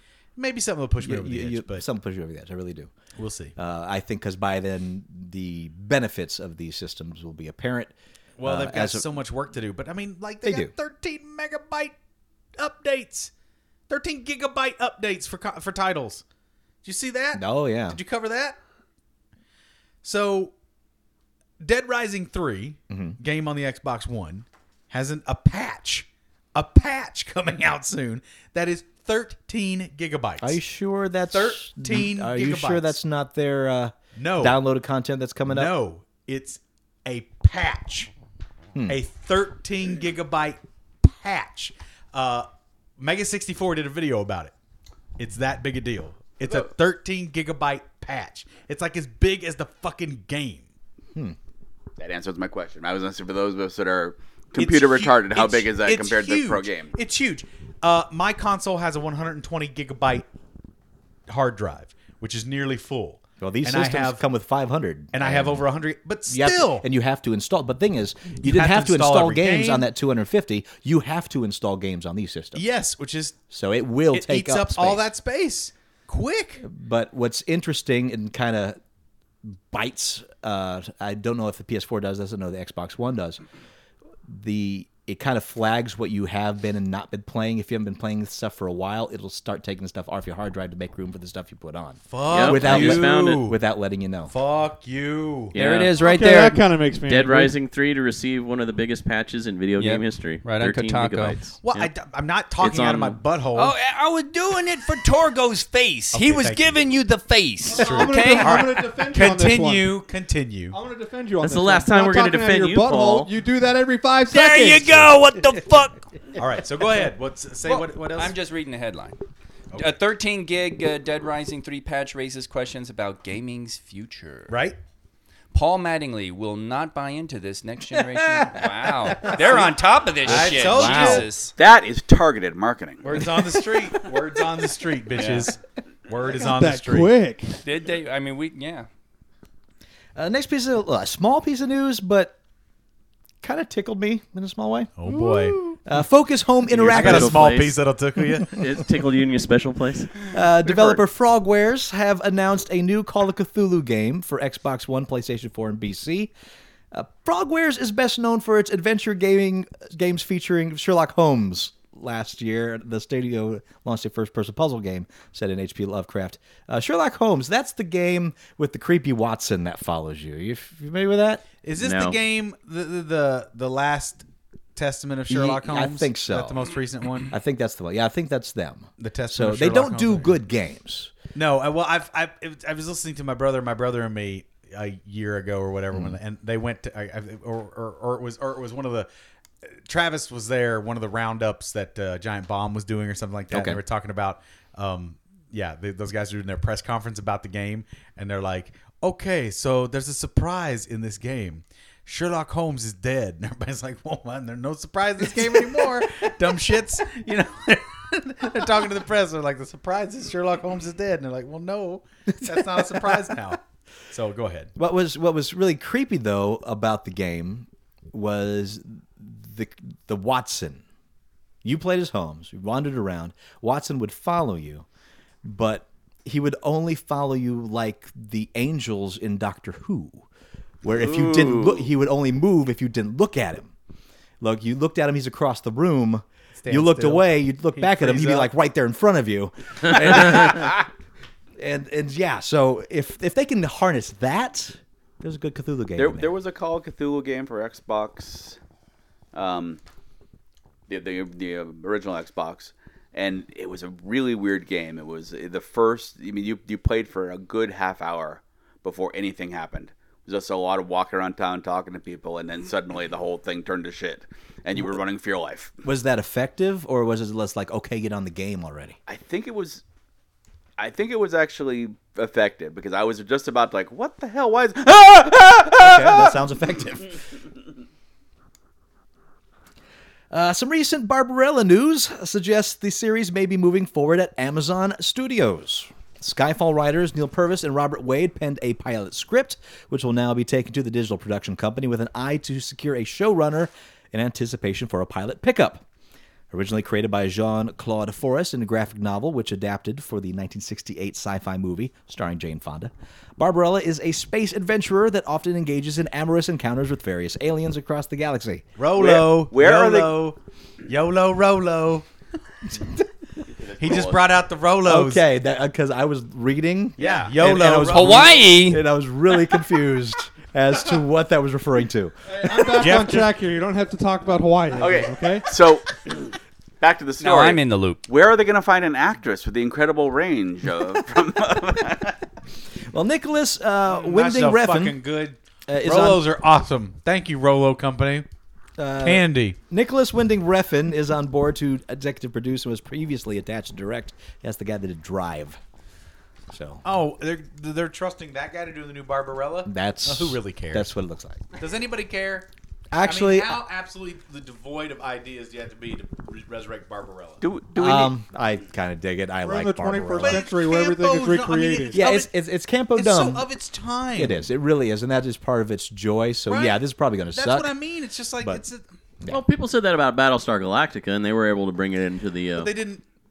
Maybe something will push me you, over the you, edge, you, but some push you over the edge. I really do. we'll see. Uh, I think because by then the benefits of these systems will be apparent. well, they've uh, got as a- so much work to do, but I mean, like they, They got 13 megabyte updates, 13 gigabyte updates for co- for titles. Did you see that? Oh yeah, Did you cover that? So, Dead Rising 3, Mm-hmm. game on the Xbox One, has an, a patch, a patch coming out soon that is 13 gigabytes. Are you sure that's 13 Are you sure gigabytes. that's not their uh, No. downloaded content that's coming up? no, it's a patch, Hmm. a 13 gigabyte patch. Uh, Mega 64 did a video about it. It's that big a deal. It's a 13 gigabyte patch. It's like as big as the fucking game. That answers my question. I was asking for those of us that are computer It's hu- retarded, how it's- big is that it's compared to huge. the pro game? It's huge. Uh, my console has a 120 gigabyte hard drive, which is nearly full. Well, these and systems I have, come with 500, and I have over 100, but You have to- still, and you have to install. But thing is, you, didn't have to install, every games game. on that 250. You have to install games on these systems. yes, which is So it will it take eats up, all space. that space quick. But what's interesting and kind of bites, uh, I don't know if the PS4 does this, I know the Xbox One does. The it kind of flags what you have been and not been playing. If you haven't been playing this stuff for a while, it'll start taking the stuff off your hard drive to make room for the stuff you put on. Fuck without you let- found it. without letting you know. Fuck you. Yeah. There it is, right okay, there. that kind of makes me Dead angry. Rising 3 to receive one of the biggest patches in video Yep. game history. Right on 13 Kotaku. gigabytes. Well, Yeah. I, am not talking It's out on- of my butthole. Oh, I- I was doing it for Torgo's face. he Okay, was thank you. giving you. the face. I'm gonna, Okay. I'm gonna defend you on this one. continue, continue. I'm gonna defend you on That's this the last one. time Not we're gonna talking out of defend your you, butthole. Paul. You do that every five There seconds. you go. What the fuck? All right, so go ahead. What's say what, what else? I'm just reading the headline. A 13 gig uh, Dead Rising 3 patch raises questions about gaming's future. right. Paul Mattingly will not buy into this next generation. wow. They're on top of this I shit. told you. Jesus. That is targeted marketing. Words on the street. Words on the street, bitches. Word is on the That street. quick. Did they? I mean, we, yeah. Uh, next piece of a small piece of news, but kind of tickled me in a small way. Oh boy, Uh, Focus Home I got a Interactive Special small place. piece that'll tickle you. It tickled you in your special place? uh, developer Frogwares have announced a new Call of Cthulhu game for Xbox One, PlayStation 4, and BC. Uh, Frogwares is best known for its adventure gaming games featuring Sherlock Holmes. Last year, the studio launched a first-person puzzle game set in H.P. Lovecraft. Uh, Sherlock Holmes—that's the game with the creepy Watson that follows you. You familiar with that? Is this No. the game? The, the the the last testament of Sherlock Ye- I Holmes. think Is so. that the most recent one. I think that's the one. Yeah, I think that's them. The test. So of they Sherlock don't do Holmes. good games. No, I, well, I've, I've I was listening to my brother, my brother and me a year ago or whatever, when and they went to I, I, or, or or it was or it was one of the Travis was there, one of the roundups that uh, Giant Bomb was doing or something like that. And Okay. they were talking about, um, yeah, they, those guys are doing their press conference about the game, and they're like, okay, so there's a surprise in this game. Sherlock Holmes is dead, and everybody's like, "Well, man, there's no surprise in this game anymore, dumb shits." You know, they're talking to the press. They're like, "The surprise is Sherlock Holmes is dead," and they're like, "Well, no, that's not a surprise now." So go ahead. What was what was really creepy though about the game was the the Watson. You played as Holmes. You wandered around. Watson would follow you, but he would only follow you like the angels in Doctor Who, where if you didn't look, he would only move if you didn't look at him. Look, you looked at him. He's across the room. stand you looked still. away, you'd look back at him, freeze he'd be up. like right there in front of you. And, and and yeah, so if if they can harness that, there's a good Cthulhu game. There, in there was a Call of Cthulhu game for Xbox, um, the the, the original Xbox, and it was a really weird game. It was the first. I mean, you you played for a good half hour before anything happened. It was just a lot of walking around town talking to people, and then suddenly the whole thing turned to shit, and you were running for your life. was that effective or was it less like okay, get on the game already? I think it was. I think it was actually effective because I was just about like, what the hell? Why is ah! Okay, that sounds effective. Uh, some recent Barbarella news suggests the series may be moving forward at Amazon Studios. Skyfall writers Neil Purvis and Robert Wade penned a pilot script, which will now be taken to the digital production company with an eye to secure a showrunner in anticipation for a pilot pickup. Originally created by Jean Claude Forest in a graphic novel, which adapted for the 1968 sci fi movie starring Jane Fonda, Barbarella is a space adventurer that often engages in amorous encounters with various aliens across the galaxy. Rolo. Where- where are they- Yolo, Yolo Rolo. he just brought out the Rolos. Okay, because I was reading. Yeah. Yolo. Yolo. I was Rolo. Hawaii. and I was really confused as to what that was referring to. I'm back Jeff on just- track here. You don't have to talk about Hawaii. Okay. Okay. So, back to the No, story. I'm in the loop. Where are they going to find an actress with the incredible range? Uh, from Well, Nicholas uh, That's Winding so Refn fucking good. Uh, is Rolos on- are awesome. Thank you, Rolo Company. Candy. Uh, Nicholas Winding Refn is on board to executive produce and was previously attached to direct. That's the guy that did Drive. So Oh, they're they're trusting that guy to do the new Barbarella. that's who really cares? That's what it looks like. Does anybody care? Actually, I mean, how absolutely the devoid of ideas do you have to be to re- resurrect Barbarella? do, do we need, um, I kind of dig it. I We're in like the 21st Barbarella. century where everything is Campo's- I mean, recreated. Yeah, of it's, it- it's it's Campo it's Dumb. so of its time. it is. It really is, and that is part of its joy. So Right? yeah, this is probably going to That's suck. what I mean. It's just like But- it's. A, Well, people said that about Battlestar Galactica, and they were able to bring it into the. Uh, they didn't.